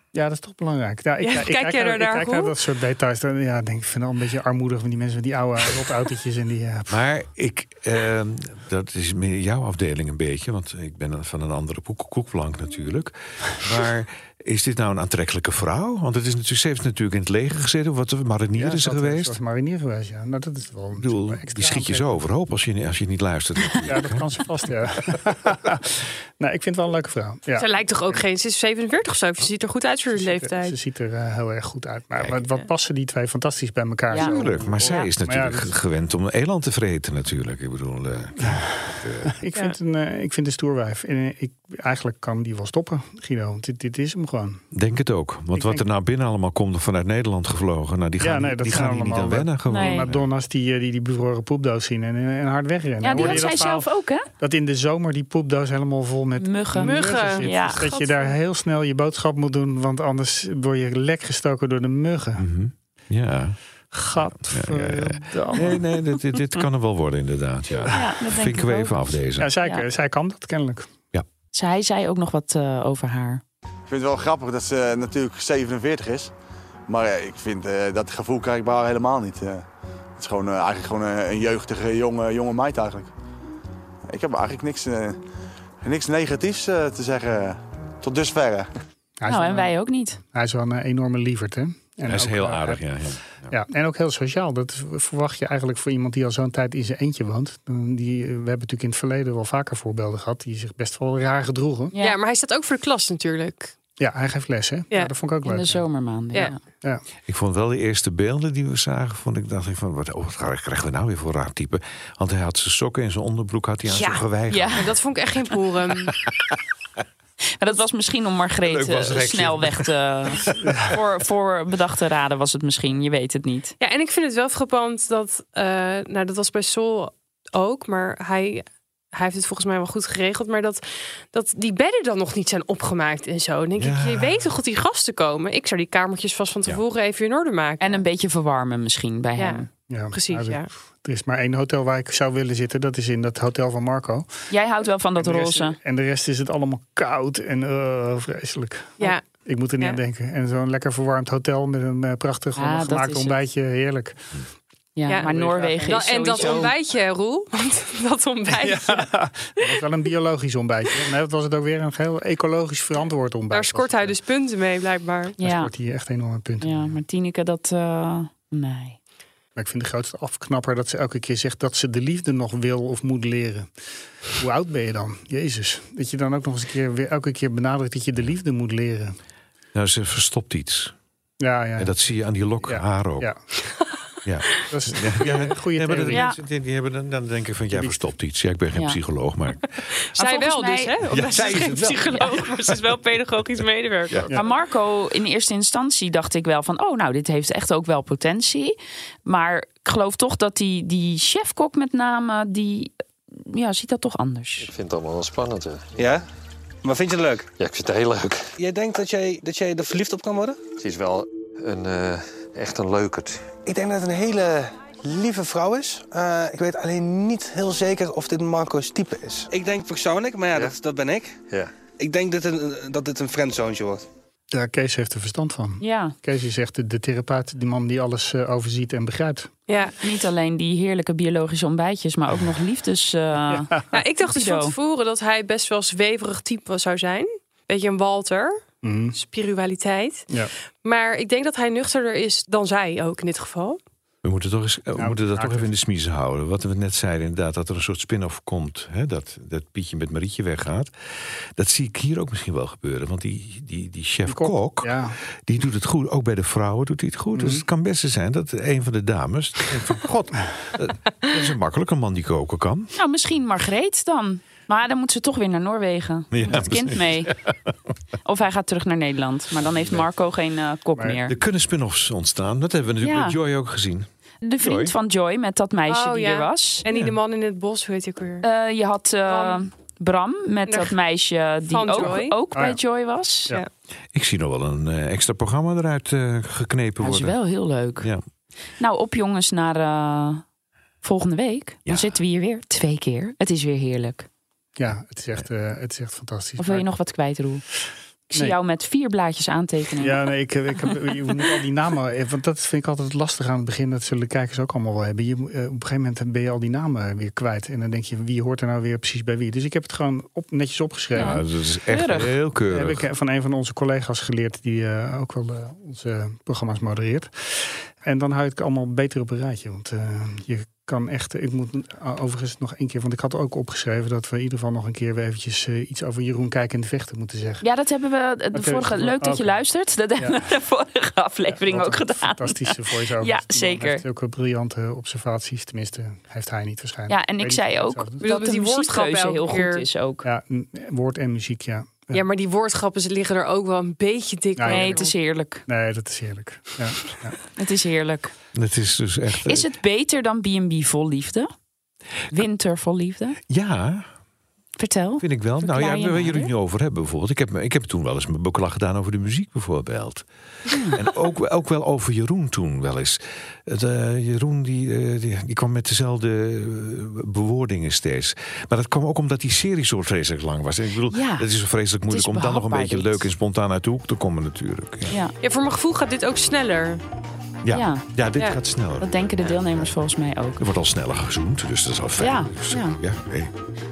Ja, dat is toch belangrijk. Ja, ik, Ja, kijk, ik kijk kijk, jij naar, er ik naar kijk op? naar dat soort details. Dan, ja, ik denk, ik vind het al een beetje armoedig van die mensen met die oude rotautootjes. En die, eh, Maar ik, ehm, dat is meer jouw afdeling een beetje, want ik ben van een andere koek- koekplank natuurlijk. Maar is dit nou een aantrekkelijke vrouw? Want het is natuurlijk, ze heeft natuurlijk in het leger gezeten, of wat marinier ja, is ze dat geweest. was marinier geweest, ja. Nou, dat is wel Ik bedoel, die schiet je zo overhoop als je, als je niet luistert. Ja, dat kan ze vast, ja. nou, ik vind het wel een leuke vrouw. Ja. Ze lijkt toch ook geen... Ze is 47 of zo. Ze ziet er goed uit voor haar Ze leeftijd. ziet er eh, heel erg goed uit. Maar wat, wat passen die twee fantastisch bij elkaar? Ja. zo. Tuurlijk, maar zij is Maar ja, natuurlijk dat- gewend om eland te vreten natuurlijk. Ik bedoel, eh, Ik vind, een, eh, ik vind een stoerwijf. En eh, ik, eigenlijk kan die wel stoppen, Guido. Want dit, dit is hem gewoon. denk het ook. Want wat er nou binnen allemaal komt vanuit Nederland gevlogen, nou, die gaan, die- die gaan hier niet aan wennen gewoon. Nee. Madonna's die, eh, die die bevroren poepdoos zien en, eh, en hard wegrennen. Ja, die Hoorde had je zij dat verhaal? zelf ook, hè? Dat in de zomer die poepdoos helemaal vol met Muggen. Muggen, zit. ja. Dus dat je daar heel snel je boodschap moet doen, want anders word je lek gestoken door de muggen. Ja. Gadverdamme. Nee, nee, dit, dit, dit kan er wel worden inderdaad. Ja. Eh, Ja, dat denk Vinken we ik ook. even af deze. Ja, zij, Ja. zij kan dat kennelijk. Zij zei ook nog wat eh, over haar. Ik vind het wel grappig dat ze eh, natuurlijk 47 is. Maar eh, ik vind eh, dat gevoel krijg ik bij haar helemaal niet. eh. het is gewoon, eh, eigenlijk gewoon eh, een jeugdige jonge, jonge meid eigenlijk. Ik heb eigenlijk niks, eh, niks negatiefs eh, te zeggen. Tot dusverre. Hij nou, is wel en een- wij ook niet. Hij is wel een eh, enorme lieverd, hè? En Hij is ook, heel eh, aardig, ja. ja. Ja, en ook heel sociaal. Dat verwacht je eigenlijk voor iemand die al zo'n tijd in zijn eentje woont. Dan Die, we hebben natuurlijk in het verleden wel vaker voorbeelden gehad die zich best wel raar gedroegen. Ja. maar hij staat ook voor de klas natuurlijk. Ja, hij geeft les, hè? Ja, dat vond ik ook In leuk. de zomermaanden, ja. Ja. Ja. Ik vond wel de eerste beelden die we zagen, vond ik, dacht ik van, wat, oh, wat krijgen we nou weer voor raar type? Want hij had zijn sokken en zijn onderbroek had hij aan zijn geweigerd. ja, dat vond ik echt geen poeren. Maar dat was misschien om Leuk Margreet eh, was het hekje. snel weg te... voor, voor bedacht te raden was het misschien, je weet het niet. Ja, en ik vind het wel frappant dat, eh, nou dat was bij Sol ook, maar hij, hij heeft het volgens mij wel goed geregeld, maar dat, dat die bedden dan nog niet zijn opgemaakt en zo. Dan denk ik, je weet toch dat die gasten komen? Ik zou die kamertjes vast van tevoren even in orde maken. En een beetje verwarmen misschien bij Ja. hem. Ja, Precies, nou, ja. Er is maar één hotel waar ik zou willen zitten. Dat is in dat hotel van Marco. Jij houdt wel van dat En de rest- roze. En de rest is het allemaal koud en eh, vreselijk. Ja, Ik moet er niet Ja. Ah, aan denken. En zo'n lekker verwarmd hotel met een eh, prachtig Ja, allemaal dat is gemaakt het. ontbijtje. Heerlijk. Ja, Ja. maar Noorwegen Dan- is en dat sowieso- ontbijtje, Roel, want dat ontbijtje, Dat was wel een biologisch ontbijtje. Nee, dat was het ook weer een heel ecologisch verantwoord ontbijt. daar scoort hij dus punten mee blijkbaar. Daar Ja. scoort hij echt enorme punten. ja, maar Tineke, dat... eh, nee. Maar ik vind de grootste afknapper dat ze elke keer zegt dat ze de liefde nog wil of moet leren. Hoe oud ben je dan? Jezus. Dat je dan ook nog eens een keer weer elke keer benadrukt dat je de liefde moet leren. Nou, ze verstopt iets. Ja, ja. En dat zie je aan die lok Ja. haar ook. ja. Ja. Dat is Ja, ja. een goede Nee, maar dat theorie. mensen die, die hebben dan, dan denken van, jij verstopt iets. Ja, ik ben geen Ja. psycholoog, maar... Zij Ah, volgens wel mij- dus, hè? Ja, Omdat zij ze is geen het wel. psycholoog, maar ze is wel pedagogisch medewerker. Ja. Maar Marco, in eerste instantie dacht ik wel van... oh, nou, dit heeft echt ook wel potentie. Maar ik geloof toch dat die, die chefkok met name... die ja, ziet dat toch anders. Ik vind het allemaal wel spannend. Hè. Ja? Maar vind je het leuk? Ja, ik vind het heel leuk. Jij denkt dat jij, dat jij er verliefd op kan worden? Ze is wel een, eh, echt een leukert. Ik denk dat het een hele lieve vrouw is. Eh, ik weet alleen niet heel zeker of dit Marco's type is. Ik denk persoonlijk, maar ja, Dat, dat ben ik. Ja. Ik denk dat, het een- dat dit een friendzoontje wordt. Ja, Kees heeft er verstand van. Ja. Kees is echt de, de therapeut, die man die alles eh, overziet en begrijpt. Ja. Niet alleen die heerlijke biologische ontbijtjes, maar ook nog liefdes. eh, Nou, ik dacht dus van Zo. tevoren dat hij best wel zweverig type zou zijn. Beetje een Walter. Mhm. Spiritualiteit. Ja. Maar ik denk dat hij nuchterder is dan zij ook in dit geval. We moeten, toch eens, eh, Nou, we moeten dat toch even in de smiezen houden. Wat we net zeiden, inderdaad, dat er een soort spin-off komt. Hè? Dat, dat Pietje met Marietje weggaat. Dat zie ik hier ook misschien wel gebeuren. Want die, die, die chef-kok, die doet het goed. Ook bij de vrouwen doet hij het goed. Dus Mhm. het kan best zo zijn dat een van de dames denkt van... God, eh, dat is een makkelijke man die koken kan. Nou, misschien Margreet dan. Maar dan moet ze toch weer naar Noorwegen. Ja, Met het kind precies. mee. Of hij gaat terug naar Nederland. Maar dan heeft Marco geen eh, kop meer. Er kunnen spin-offs ontstaan. Dat hebben we natuurlijk Ja. met Joy ook gezien. De vriend Joy. van Joy met dat meisje Oh, die ja. er was. En die de man in het bos, weet ik weer. Eh, je had eh, Bram met dat meisje die van ook, Joy. ook Ah, bij ja. Joy was. Ja. Ik zie nog wel een eh, extra programma eruit eh, geknepen Dat is worden. wel heel leuk. Ja. Nou, op jongens naar eh, volgende week. Dan zitten we hier weer twee keer. Het is weer heerlijk. Ja, het is echt, eh, het is echt fantastisch. Of wil je Maar- nog wat kwijt, Roel? Ik zie Nee. jou met vier blaadjes aantekenen. Ja, nee, ik, ik heb, je moet al die namen. eh, Want dat vind ik altijd lastig aan het begin. Dat zullen de kijkers ook allemaal wel hebben. Je, moet- eh, op een gegeven moment ben je al die namen weer kwijt. En dan denk je, wie hoort er nou weer precies bij wie? Dus ik heb het gewoon op, netjes opgeschreven. Ja, dat is echt Keurig. heel keurig. Dat heb ik van een van onze collega's geleerd. Die eh, ook wel eh, onze programma's modereert. En dan hou ik het allemaal beter op een rijtje. Want eh, je kan echt... Ik moet eh, overigens nog één keer... Want ik had ook opgeschreven dat we in ieder geval nog een keer... weer eventjes eh, iets over Jeroen Kijken en de Vechten moeten zeggen. Ja, dat hebben we eh, de Oké, vorige. goed. Leuk dat je Oké. luistert. Dat hebben we de vorige aflevering ook gedaan. Fantastische voice-over. Ja, eh. Die man zeker. Heeft ook wel briljante observaties. Tenminste, heeft hij niet waarschijnlijk. Ja, en ik weet zei niet of ook hij het zelf doet. Bedoel, dat met die die woordgrap muziekgeuze heel elke goed keer. is ook. Ja, n- woord en muziek, ja. Ja, maar die woordgrappen ze liggen er ook wel een beetje dik Ja, ja. mee. Nee, het is heerlijk. Nee, dat is heerlijk. Ja, ja. Het is heerlijk. Het is dus echt... eh, Is het beter dan B&B vol liefde? Winter vol liefde? eh, Ja, Vertel. vind ik wel. Nou Verklaar ja, je waar jullie nader? het nu over hebben bijvoorbeeld. Ik heb, me- ik heb toen wel eens mijn beklag gedaan over de muziek bijvoorbeeld. En ook, ook wel over Jeroen toen wel eens. Het, eh, Jeroen die, eh, die, die kwam met dezelfde eh, bewoordingen steeds. Maar dat kwam ook omdat die serie zo vreselijk lang was. En ik bedoel, Ja. dat is zo vreselijk is moeilijk om dan nog een behapbaar beetje dit. leuk en spontaan uit de hoek te komen natuurlijk. Ja, Ja. Ja, voor mijn gevoel gaat dit ook sneller. ja. Ja. dit Ja. gaat sneller. Dat denken de deelnemers volgens mij ook. Er wordt al sneller gezoend, dus dat is al fijn. Ja, Dus, ja. ja nee.